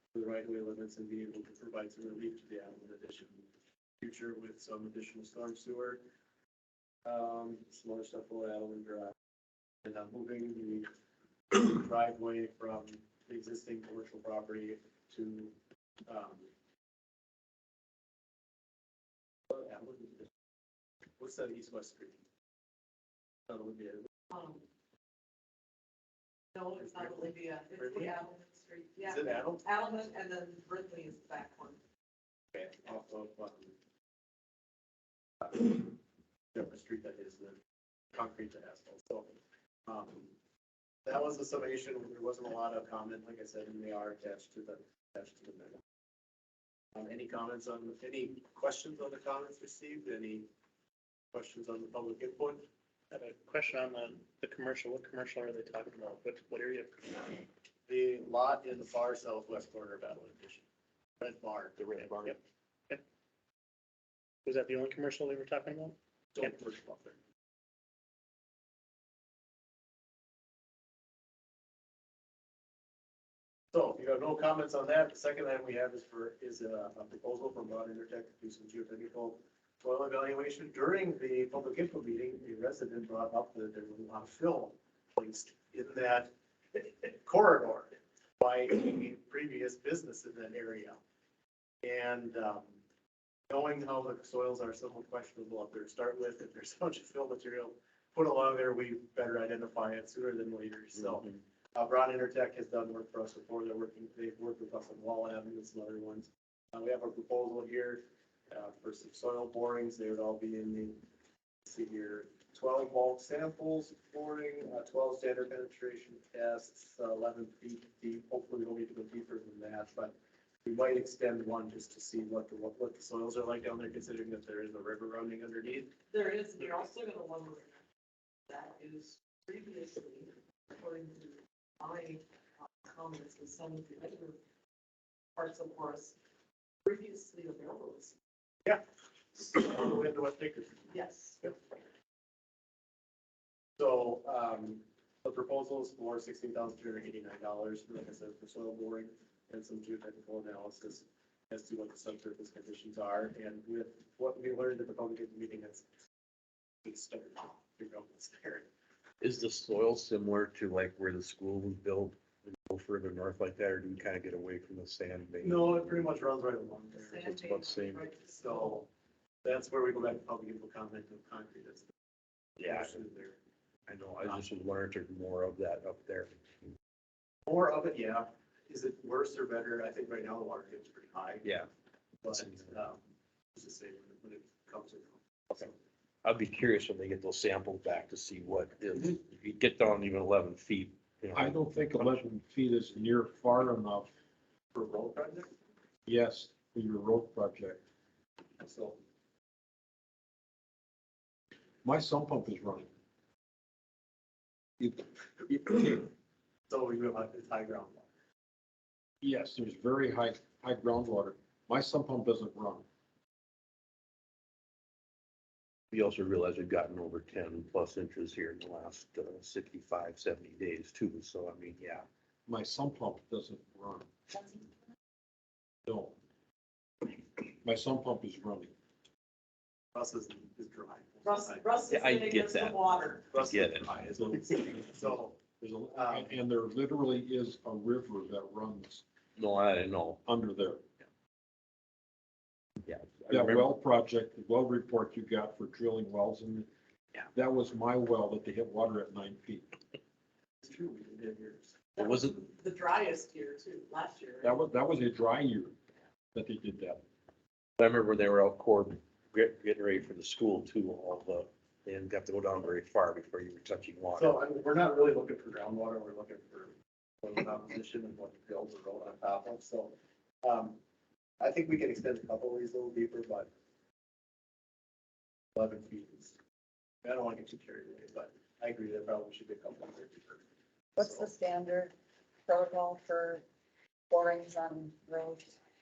to the right-of-way limits and be able to provide some relief to the island in addition, future with some additional storm sewer. Um, some other stuff will add on drive. And I'm moving the driveway from the existing commercial property to, um, what's that east-west street? That would be it. Um, No, it's not Olivia, it's the Allen Street, yeah, Is it Adams? Allen and then Brindley is the back one. Okay, off of, um, Jefferson Street that is the concrete to asphalt, so, um, that was the summation, there wasn't a lot of comment, like I said, and they are attached to the, attached to the memo. Um, any comments on, any questions on the comments received, any questions on the public input? I have a question on the, the commercial, what commercial are they talking about? What, what area? The lot in the far southwest corner of Battle Edition, red bar. The red barn. Yep. Was that the only commercial they were talking about? Don't push it off there. So if you have no comments on that, the second item we have is for, is a a proposal from Broad Intertek to do some geotechnical soil evaluation. During the public info meeting, a resident brought up that there was a lot of fill placed in that corridor by a previous business in that area. And um, knowing how the soils are somewhat questionable up there to start with, if there's so much fill material put along there, we better identify it sooner than later. So uh, Brown Intertech has done work for us before. They're working, they've worked with us on Wall Avenue and some other ones. Uh, we have a proposal here, uh, for some soil borings. They would all be in the, let's see here, twelve bulk samples, boring, uh, twelve standard penetration tests, uh, eleven feet deep. Hopefully we don't need to go deeper than that, but we might extend one just to see what the, what, what the soils are like down there, considering that there is a river running underneath. There is, they're also gonna lower it. That is previously, according to my uh, comments with some of the other parts of us, previously available. All the way into West Acres. Yes, So, um, the proposal is for sixteen thousand two hundred eighty-nine dollars, like I said, for soil boring and some geotechnical analysis as to what the subsurface conditions are, and with what we learned at the public meeting, it's, it's started, figure out what's there. Is the soil similar to like where the school was built and go further north like that, or do you kind of get away from the sand? vein? No, it pretty much runs right along the there. sand. it's about the same. right, so So that's where we go back to public info comment of concrete. That's the Yeah, question there. I know. I just was wondering if there's more of that up there. More of it, yeah. Is it worse or better? I think right now the water is pretty high, Yeah. but, um, it's the same when it comes in. Okay. I'd be curious when they get those samples back to see what is, if you get down even eleven feet. you know, I don't think eleven feet is near far enough, For road project, yes, for your road project. so My sump pump is running. It- So we have high- it's high ground. Yes, there's very high, high groundwater. My sump pump doesn't run. We also realize we've gotten over ten plus inches here in the last uh, 65, 70 days too. So I mean, yeah. My sump pump doesn't run. No. My sump pump is running. Russ is, is dry. Russ, Russ is Yeah, I sitting get against the that. water. Russ get is it. dry, is what I'm saying. So, There's a, Um. and- and there literally is a river that runs No, I know. under there. Yeah. I That remember- well project, the well report you got for drilling wells and Yeah. that was my well that they hit water at nine feet. it's true, we did have years. That was it? The driest year too, last year. That was, that was a dry year that they did that. I remember when they were out court, get- getting ready for the school too, all the, they didn't have to go down very far before you were touching water. So I mean, we're not really looking for groundwater, we're looking for soil composition and what builds the road on top of, so. Um, I think we can extend a couple of these a little deeper, but eleven feet is, I don't want to get too carried away, but I agree that probably should be a couple of deeper. What's the standard protocol for borings on roads?